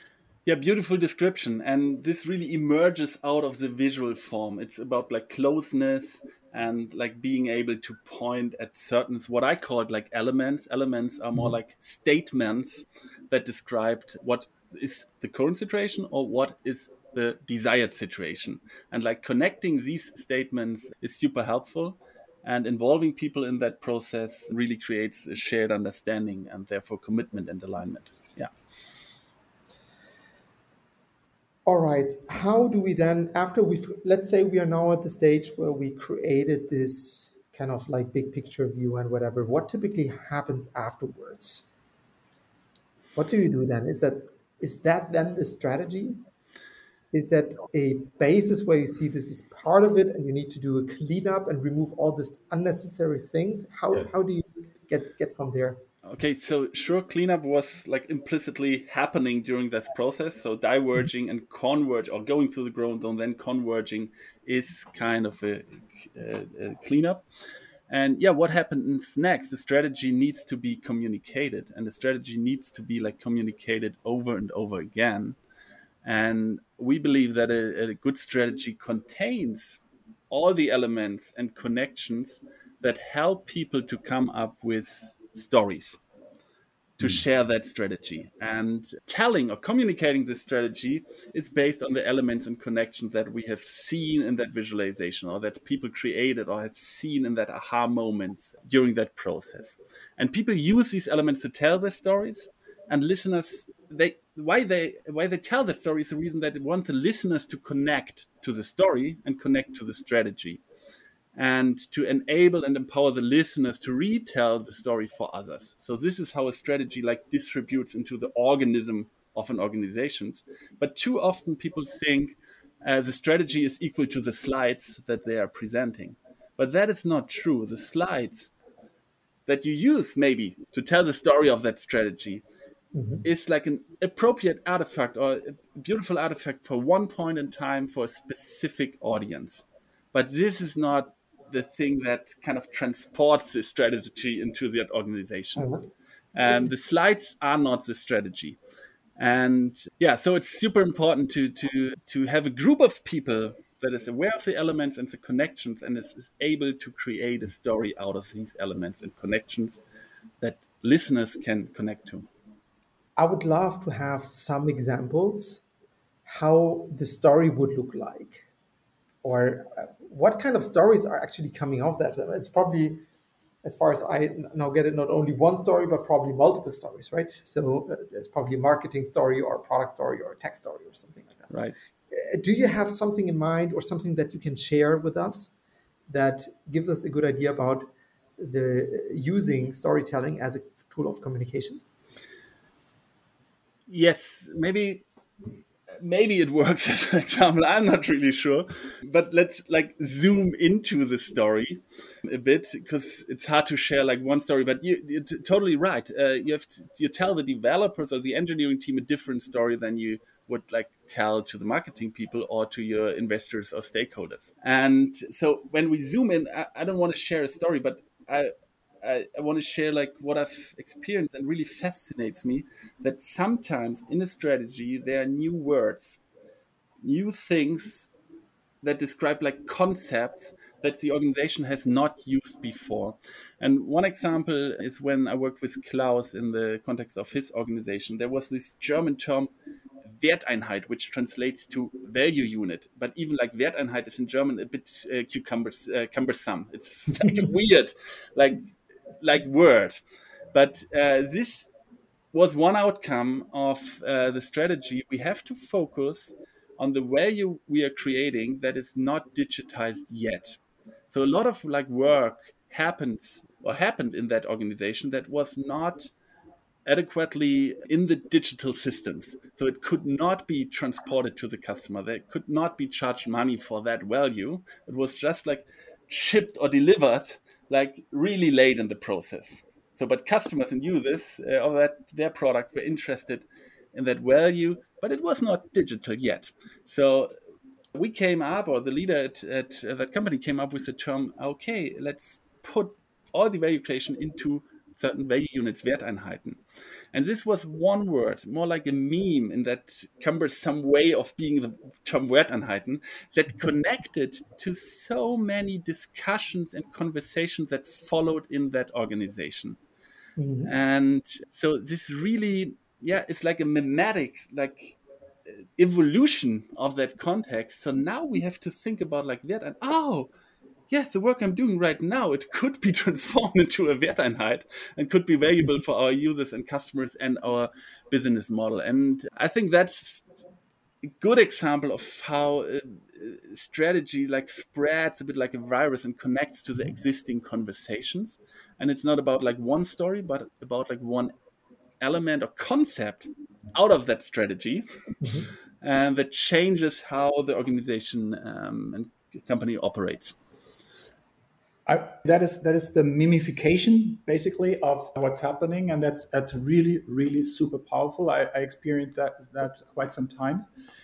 Yeah beautiful description. And this really emerges out of the visual form. It's about like closeness and like being able to point at certain what i call like elements. Elements are more mm-hmm. like statements that described what is the current situation or what is the desired situation. And like connecting these statements is super helpful. And involving people in that process really creates a shared understanding and therefore commitment and alignment. Yeah. All right. How do we then, after we've, let's say we are now at the stage where we created this kind of like big picture view and whatever, what typically happens afterwards? What do you do then? Is that is that then the strategy? Is that a basis where you see this is part of it and you need to do a cleanup and remove all these unnecessary things. How, yes. how do you get get from there? Okay so sure cleanup was like implicitly happening during this process. So diverging and converge or going to the groan zone then converging is kind of a, a, a cleanup. And yeah what happens next? The strategy needs to be communicated and the strategy needs to be like communicated over and over again and we believe that a, a good strategy contains all the elements and connections that help people to come up with stories to hmm. share that strategy. And telling or communicating this strategy is based on the elements and connections that we have seen in that visualization or that people created or have seen in that aha moments during that process. And people use these elements to tell their stories, and listeners they why they why they tell the story is the reason that they want the listeners to connect to the story and connect to the strategy and to enable and empower the listeners to retell the story for others. So this is how a strategy like distributes into the organism of an organizations. But too often people think uh, the strategy is equal to the slides that they are presenting. But that is not true. The slides that you use maybe to tell the story of that strategy mm-hmm. is like an appropriate artifact or a beautiful artifact for one point in time for a specific audience. But this is not the thing that kind of transports the strategy into that organization. Mm-hmm. And the slides are not the strategy. And yeah, so it's super important to to to have a group of people that is aware of the elements and the connections and is, is able to create a story out of these elements and connections that listeners can connect to. I would love to have some examples how the story would look like or uh, what kind of stories are actually coming out of that. It's probably as far as I now get it, not only one story, but probably multiple stories, right? So uh, it's probably a marketing story or a product story or a tech story or something like that. Right. Uh, do you have something in mind or something that you can share with us that gives us a good idea about the using storytelling as a tool of communication? Yes, maybe maybe it works as an example. I'm not really sure, but let's like zoom into the story a bit because it's hard to share like one story. But you, are totally right. Uh, you have to, you tell the developers or the engineering team a different story than you would like tell to the marketing people or to your investors or stakeholders. And so when we zoom in, I, I don't want to share a story, but I I, I want to share like what I've experienced and really fascinates me that sometimes in a strategy there are new words, new things that describe like concepts that the organization has not used before. And one example is when I worked with Klaus in the context of his organization, there was this German term Werteinheit, which translates to value unit. But even like Werteinheit is in German a bit uh, cucumbers, uh, cumbersome. It's like weird, like like word. But uh, this was one outcome of uh, the strategy. We have to focus on the value we are creating that is not digitized yet. So a lot of like work happens or happened in that organization that was not adequately in the digital systems. So it could not be transported to the customer. They could not be charged money for that value. It was just like shipped or delivered like really late in the process. So, but customers and users uh, of that their product were interested in that value, but it was not digital yet. So we came up, or the leader at, at uh, that company came up with the term, okay, let's put all the value creation into certain value units, Werteinheiten. And this was one word, more like a meme in that cumbersome way of being the term Werteinheiten, that connected to so many discussions and conversations that followed in that organization. Mm-hmm. And so this really, yeah, it's like a mimetic, like evolution of that context. So now we have to think about like Wert and oh, yes, the work I'm doing right now, it could be transformed into a Werteinheit and could be valuable for our users and customers and our business model. And I think that's a good example of how uh, strategy like spreads a bit like a virus and connects to the existing conversations. And it's not about like one story, but about like one element or concept out of that strategy. Mm-hmm. And that changes how the organization um, and company operates. I, that is that is the mimification basically of what's happening, and that's that's really really super powerful. I, I experienced that that quite some times.